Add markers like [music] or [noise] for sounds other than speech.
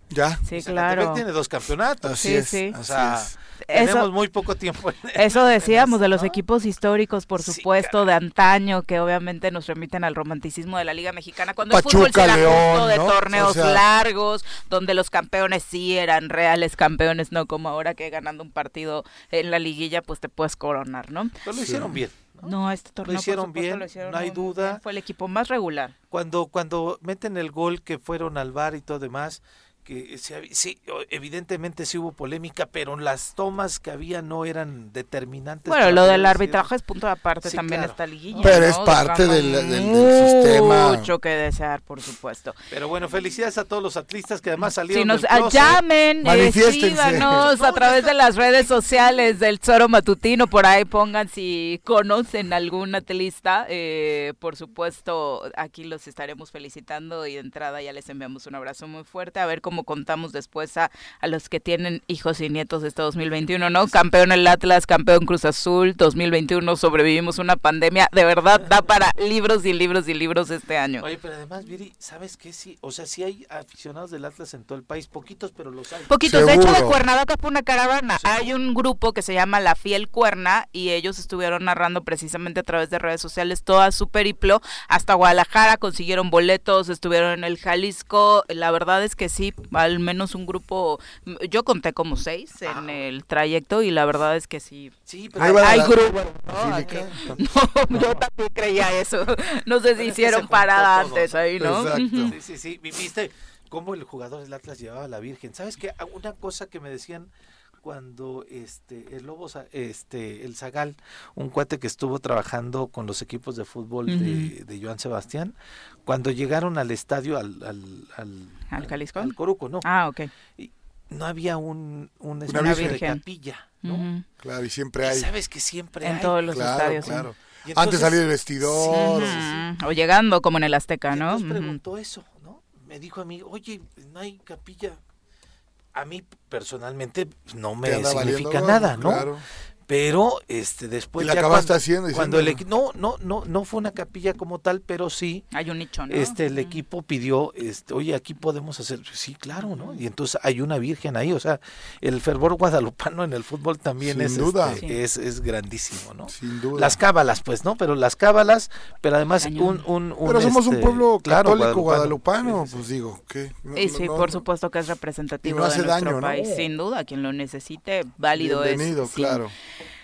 Ya. Sí, claro. tiene dos campeonatos. sí, sí. O sea, tenemos muy poco tiempo. [laughs] eso decíamos de los equipos históricos, por supuesto, de antaño, que obviamente nos remiten al romanticismo de la Liga Mexicana. Cuando el fútbol se de torneos largos, donde los campeones sí eran reales campeones, no como ahora que ganando un partido en la liguilla, pues te puedes coronar, ¿no? Pero lo hicieron bien. ¿no? este torneo lo hicieron bien, no hay duda. Fue el equipo más regular. Cuando cuando meten el gol que fueron al bar y todo demás, que sí, evidentemente sí hubo polémica, pero las tomas que había no eran determinantes. Bueno, lo del arbitraje es punto de aparte también esta liguilla. Pero es parte del, sistema. Mucho que desear, por supuesto. Pero bueno, felicidades a todos los atlistas que además salieron. Si nos del llamen, escríbanos a través de las redes sociales del Zoro Matutino, por ahí pongan si conocen algún atlista. Eh, por supuesto, aquí los estaremos felicitando y de entrada ya les enviamos un abrazo muy fuerte. A ver cómo contamos después a, a los que tienen hijos y nietos de este 2021, ¿no? Campeón el Atlas, campeón Cruz Azul, 2021 sobrevivimos una pandemia, de verdad da para libros y libros y libros este año. Oye, pero además, Viri, ¿sabes qué? Sí, o sea, sí hay aficionados del Atlas en todo el país, poquitos, pero los hay. Poquitos, de hecho de Cuernavaca fue una caravana. Hay un grupo que se llama La Fiel Cuerna y ellos estuvieron narrando precisamente a través de redes sociales toda su periplo hasta Guadalajara, consiguieron boletos, estuvieron en el Jalisco, la verdad es que sí, al menos un grupo, yo conté como seis en ah. el trayecto y la verdad es que sí. Sí, pero hay, grupos. [laughs] ¿no? yo también creía eso. No sé si hicieron parada antes ahí, ¿no? Sí, sí, sí. ¿Viste cómo el jugador del Atlas llevaba a la Virgen? ¿Sabes qué? Una cosa que me decían cuando este el Lobo este el Zagal un cuate que estuvo trabajando con los equipos de fútbol de, de, Joan Sebastián cuando llegaron al estadio al al al, ¿Al Jalisco al Coruco no. Ah ok. Y no había un un una de capilla no claro y siempre hay. sabes que siempre en todos los estadios claro. Antes salir del vestidor o llegando como en el Azteca no entonces preguntó eso no me dijo a mí oye no hay capilla a mí personalmente no me significa nada, ¿no? Pero este después ¿Y la ya acabaste cuando, haciendo? cuando el no no no no fue una capilla como tal pero sí Hay un nicho, ¿no? este el equipo pidió este oye aquí podemos hacer sí claro no y entonces hay una virgen ahí o sea el fervor guadalupano en el fútbol también Sin es duda. este, Sí. es es grandísimo no Sin duda. las cábalas pues no pero las cábalas pero además un, un, un, Pero somos un este, pueblo claro, católico guadalupano, Sí, sí, sí. pues digo, ¿qué? No, Y sí, no, por no. supuesto que es representativo Y no hace de nuestro daño, ¿no? país, sin duda, quien lo necesite, válido Bienvenido, es. sí. claro.